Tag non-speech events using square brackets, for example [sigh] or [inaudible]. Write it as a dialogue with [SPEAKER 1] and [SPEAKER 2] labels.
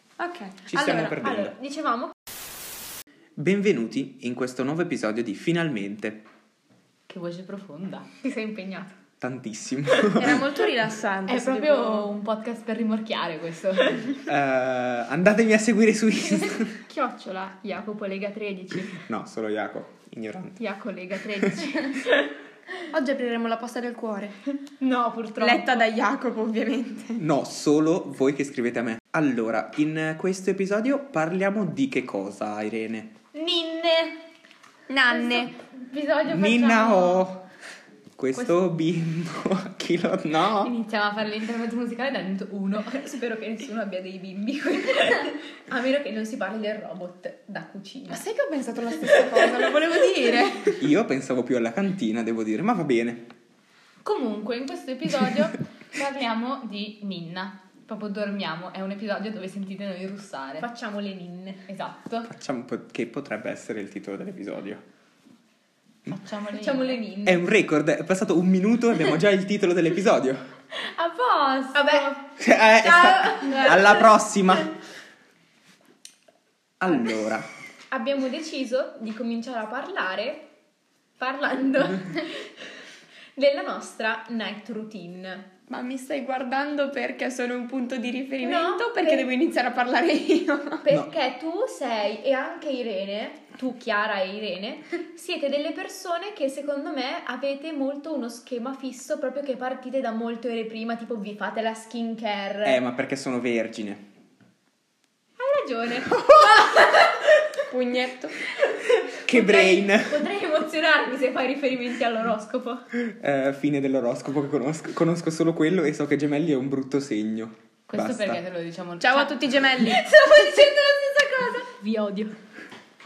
[SPEAKER 1] Ok.
[SPEAKER 2] Ci stiamo
[SPEAKER 1] allora,
[SPEAKER 2] perdendo.
[SPEAKER 3] Allora, dicevamo...
[SPEAKER 2] Benvenuti in questo nuovo episodio di Finalmente.
[SPEAKER 4] Che voce profonda.
[SPEAKER 3] [laughs] Ti sei impegnato.
[SPEAKER 2] Tantissimo. [laughs]
[SPEAKER 1] Era
[SPEAKER 3] [laughs]
[SPEAKER 1] molto rilassante.
[SPEAKER 4] È
[SPEAKER 1] se
[SPEAKER 4] proprio
[SPEAKER 1] devo-
[SPEAKER 4] un podcast per rimorchiare questo.
[SPEAKER 2] Eh, andatemi a seguire su
[SPEAKER 5] [laughs]
[SPEAKER 2] Instagram.
[SPEAKER 3] Chiocciola, Jacopo Lega 13.
[SPEAKER 2] No, solo Jaco, ignorante.
[SPEAKER 3] Jaco Lega 13.
[SPEAKER 1] Oggi apriremo la posta del cuore.
[SPEAKER 3] no, purtroppo.
[SPEAKER 1] Letta da Jacopo, ovviamente.
[SPEAKER 2] No, solo voi che scrivete a me. Allora, in questo episodio parliamo di che cosa, Irene?
[SPEAKER 3] Ninne.
[SPEAKER 1] Nanne.
[SPEAKER 3] Bisogna
[SPEAKER 2] Ninna o questo bimbo [laughs] a chi lo no?
[SPEAKER 4] Iniziamo a fare l'intervento musicale dal minuto 1.
[SPEAKER 3] Spero che nessuno abbia dei bimbi [laughs] qui. A meno che non si parli del robot da cucina.
[SPEAKER 1] Ma sai che ho pensato la stessa cosa? Lo volevo
[SPEAKER 2] [laughs]
[SPEAKER 1] dire.
[SPEAKER 2] Io pensavo più alla cantina, devo dire, ma va bene.
[SPEAKER 4] Comunque, in questo
[SPEAKER 3] [laughs]
[SPEAKER 4] episodio parliamo di ninna. Proprio dormiamo. È un episodio dove sentite noi russare.
[SPEAKER 3] Facciamo le ninne.
[SPEAKER 4] esatto.
[SPEAKER 2] Facciamo po- che potrebbe essere il titolo dell'episodio.
[SPEAKER 4] Facciamo le
[SPEAKER 3] Facciamo le
[SPEAKER 4] ninne.
[SPEAKER 3] ninne.
[SPEAKER 2] È un record, è passato un minuto e abbiamo già il titolo dell'episodio.
[SPEAKER 4] A posto.
[SPEAKER 3] Vabbè,
[SPEAKER 2] Eh, eh, alla prossima. Allora,
[SPEAKER 3] abbiamo deciso di cominciare a parlare parlando della nostra night routine.
[SPEAKER 1] Ma mi stai guardando perché sono un punto di riferimento
[SPEAKER 3] No,
[SPEAKER 1] o perché
[SPEAKER 3] per-
[SPEAKER 1] devo iniziare a parlare io? [laughs]
[SPEAKER 3] Perché tu sei, e anche Irene, tu Chiara e
[SPEAKER 2] [laughs]
[SPEAKER 3] Irene, siete delle persone che secondo me avete molto uno schema fisso, proprio che partite da molte ore prima, tipo vi fate la skincare.
[SPEAKER 2] eh, ma perché sono vergine?
[SPEAKER 3] Hai ragione. [laughs]
[SPEAKER 1] Pugnetto.
[SPEAKER 2] [laughs] Che
[SPEAKER 3] Potrei-
[SPEAKER 2] brain!
[SPEAKER 3] Potrei emozionarmi se fai riferimenti all'oroscopo.
[SPEAKER 2] Eh, fine dell'oroscopo che conosco, conosco solo quello e so che gemelli è un brutto segno.
[SPEAKER 4] Questo
[SPEAKER 2] Basta.
[SPEAKER 4] perché te lo diciamo
[SPEAKER 1] Ciao a tutti i gemelli.
[SPEAKER 3] Stavo dicendo la stessa cosa.
[SPEAKER 4] Vi odio.